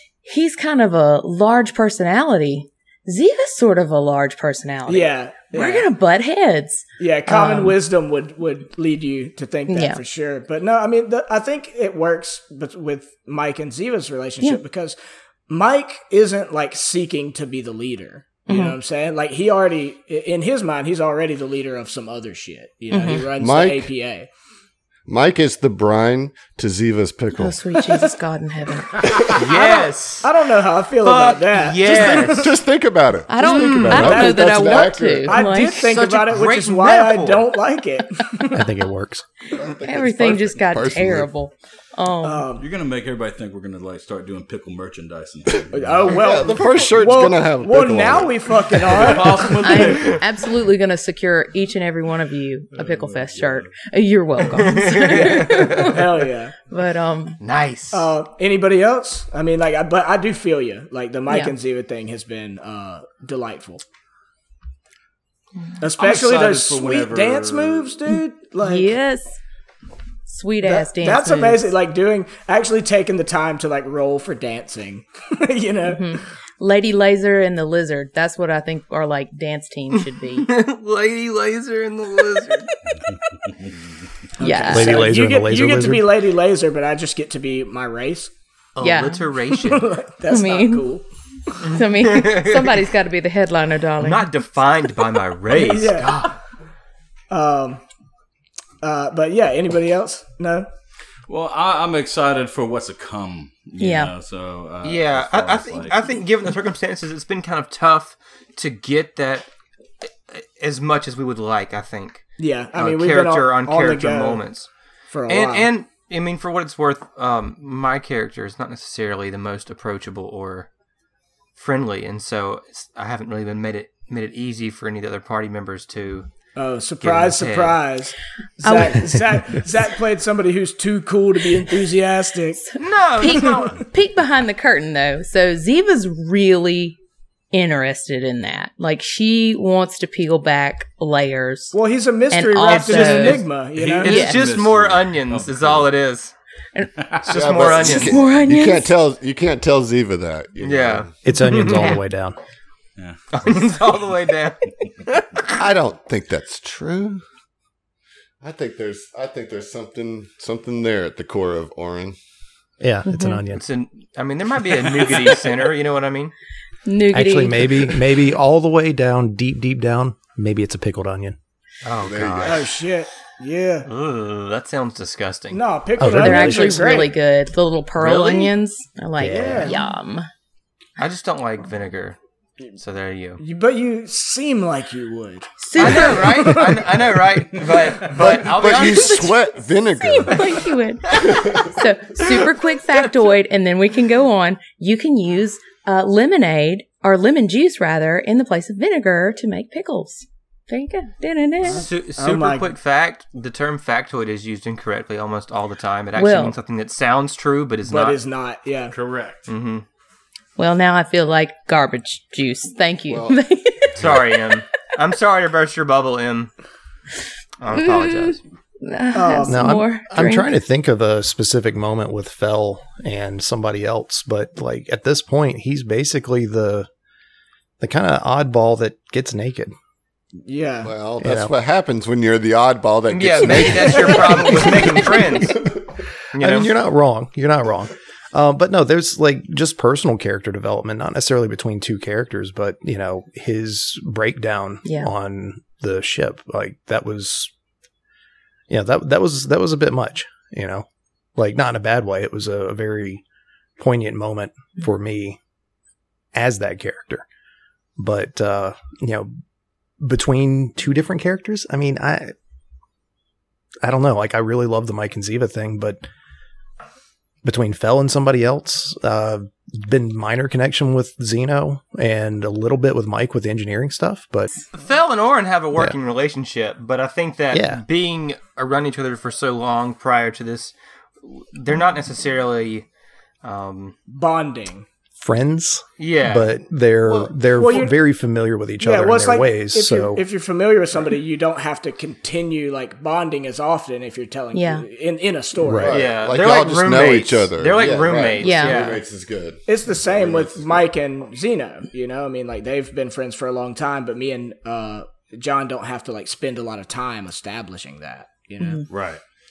he's kind of a large personality. Ziva's sort of a large personality. Yeah. Yeah, We're gonna butt heads. Yeah, common um, wisdom would would lead you to think that Yeah. for sure. But no, I mean, the, I think it works bet- with Mike and Ziva's relationship Yeah. because Mike isn't like seeking to be the leader. You know Mhm. what I'm saying? Like he already, i- in his mind, he's already the leader of some other shit. You know, Mm-hmm. he runs Mike- the APA. Mike is the brine to Ziva's pickle. Oh, sweet Jesus, God in heaven. yes I don't know how I feel about fuck that. yes Just think about it. I don't, Just think about it. I don't know think that I that's an want accurate- to. I Like, did think such a about it, which great is why I metaphor. don't like it. I think it works. Everything just got Personally. terrible. Um, Um, You're gonna make everybody think we're gonna like start doing pickle merchandise and oh well, Yeah, the first shirt's well, gonna have a well, pickle on now it. we fucking are. I'm absolutely going to secure each and every one of you a Pickle Fest shirt. Uh, You're welcome. Hell yeah. but um, nice Uh, anybody else? I mean, like, I, but I do feel you. Like the Mike Yeah. and Ziva thing has been uh, delightful, Mm-hmm. especially those excited for sweet whenever- dance moves, dude. Like, yes, sweet that- ass dance. That's moves. amazing. Like doing actually taking the time to like roll for dancing. you know, Mm-hmm. Lady Laser and the Lizard. That's what I think our like dance team should be. Lady Laser and the Lizard yeah. Lady So Laser you and get, the Laser you get to be Lizard. Lady Laser, but I just get to be my race. Yeah. alliteration That's I mean- not cool. I mean, somebody's got to be the headliner, darling. not defined by my race Yeah. um. Uh. But yeah. Anybody else? No. Well, I, I'm excited for what's to come. you Yeah. know, so uh, Yeah, as far I, I as, think like- I think given the circumstances, it's been kind of tough to get that as much as we would like. I think Yeah. I uh, mean, we've been character on, on character on the go moments, for a and while. and I mean, for what it's worth, um, my character is not necessarily the most approachable or friendly, and so it's, I haven't really been made it made it easy for any of the other party members to. Oh, surprise, Give him a surprise. I Zach, Oh. Zach, Zach played somebody who's too cool to be enthusiastic. No, that's not. peek, peek behind the curtain though. So Ziva's really interested in that. Like she wants to peel back layers. Well, he's a mystery And wrapped in also- an enigma, you know? He- It's Yeah. just Mystery more of onions the is all it food. is. It's just Yeah, more but onions. You More can't, you onions. can't tell. You can't tell Ziva that. you know? Yeah, It's onions all the way down. onions all the way down. I don't think that's true. I think there's. I think there's something something there at the core of Orin. Yeah, it's Mm-hmm. an onion. It's an, I mean, there might be a nougaty center. You know what I mean? Nougaty. Actually, maybe, maybe all the way down, deep, deep down, maybe it's a pickled onion. Oh There you go. Oh, shit. Yeah. Ugh, that sounds disgusting. No, pickled Oh, they're They're onions actually are great. really good. The little pearl Really? onions. I like Yeah. yum. I just don't like vinegar. So there you go. You- But you seem like you would. I Super. know, right? I know, I know, right? But but I'll be But you honest. sweat Seems vinegar. like you would. so, super quick factoid, and then we can go on. You can use uh, lemonade or lemon juice, rather, in the place of vinegar to make pickles. There you go. Da-da-da. Su- Oh super my- quick fact: the term factoid is used incorrectly almost all the time. It actually Well. means something that sounds true but is But not. is not. Yeah. Correct. Mhm. Well, now I feel like garbage juice. Thank you. Well- Sorry, M. I'm sorry to burst your bubble, M. I apologize. Have some No, I'm, more I'm drink. trying to think of a specific moment with Fell and somebody else, but like at this point, he's basically the the kind of oddball that gets naked. Yeah. Well, Yeah. that's what happens when you're the oddball that Yeah, gets maybe that's your problem with making friends. You I know? mean, you're not wrong. You're not wrong. Um, but no, there's like just personal character development, not necessarily between two characters, but you know his breakdown Yeah. on the ship. Like that was, yeah that that was that was a bit much. You know, like not in a bad way. It was a, a very poignant moment for me as that character. But uh, you know, between two different characters, I mean, I I don't know. Like I really love the Mike and Ziva thing, but between Fell and somebody else. Uh, been minor connection with Zeno and a little bit with Mike with the engineering stuff, but Fel and Oren have a working relationship, but I think that Yeah. being around each other for so long prior to this, they're not necessarily. Um, Bonding. friends. yeah, But they're Well- they're well, you're- very familiar with each other well, in it's their like ways. If, so you're, if you're familiar with somebody, you don't have to continue like bonding as often if you're telling Yeah. in in a story. Right. Yeah, like they're y'all like just know roommates. each other. They're like right. roommates, Yeah. yeah. roommates is good. It's the same with Mike and Zeno. You know, I mean, like they've been friends for a long time, but me and uh, John don't have to like spend a lot of time establishing that. You know. Right.